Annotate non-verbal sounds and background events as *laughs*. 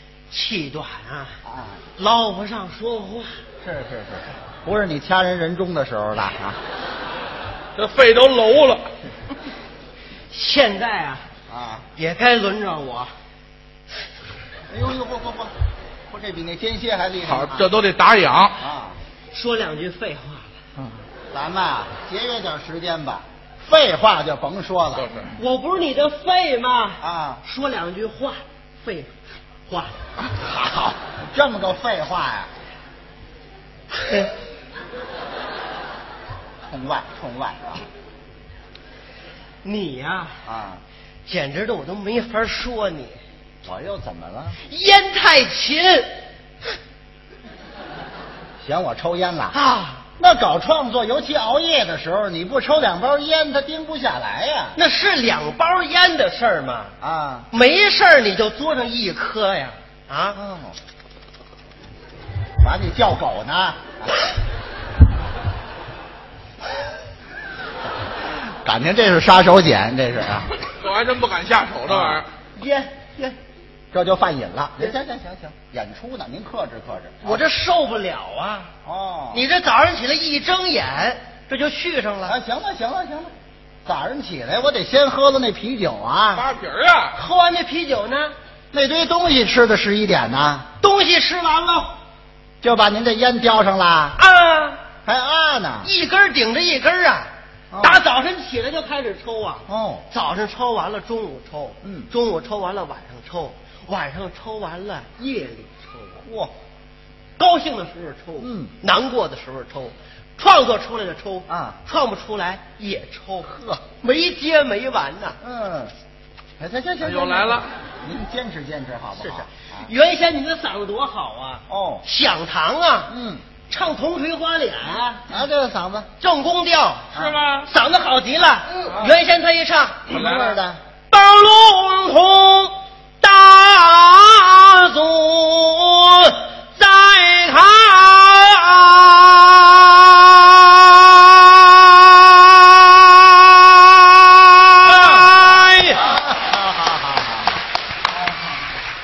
气短啊，啊，捞不上说话。是是是，不是你掐人人中的时候了啊这肺都楼了。现在啊，啊！也该轮着我。哎呦呦，嚯嚯嚯！嚯，这比那天蝎还厉害好啊！，这都得打痒。啊，说两句废话吧。咱们啊节约点时间吧。废话就甭说了，就是我不是你的肺吗？啊，说两句话，废话。 *laughs* 好，这么个废话 *laughs* 呀、冲外冲外你呀、啊啊！简直的我都没法说你，我又怎么了？烟太勤嫌我抽烟了？啊，那搞创作，尤其熬夜的时候，你不抽两包烟，他盯不下来呀、那是两包烟的事儿吗？啊。没事儿你就嘬上一颗呀，啊，哦，把你叫狗呢？ *laughs* 感情这是杀手锏，这是啊，我还真不敢下手这玩意儿。烟烟，这就犯瘾了。行行行行行，演出呢，您克制克制。我这受不了啊！哦，你这早上起来一睁眼，这就续上啊，哎了。行了行了行了，早上起来我得先喝了那啤酒啊，扒皮儿啊！喝完这啤酒呢，那堆东西吃的十一点呢，东西吃完了就把您这烟叼上了，啊，还啊呢？一根儿顶着一根儿啊哦，打早晨起来就开始抽啊。哦，早上抽完了，中午抽，嗯中午抽完了，晚上抽，晚上抽完了，夜里抽。哇，高兴的时候抽，嗯难过的时候抽，创作出来的抽啊创不出来也抽，呵，没接没完呐。嗯，行行行行，又来了，您坚持坚持好不好？是是啊，原先你的嗓子多好啊，哦，响堂啊，嗯，唱《铜锤花脸》啊，啊，这个嗓子正宫调是吗嗓子好极了。嗯原先他一唱，什么味儿的？当龙童大祖再看。啊啊哎好好好好好，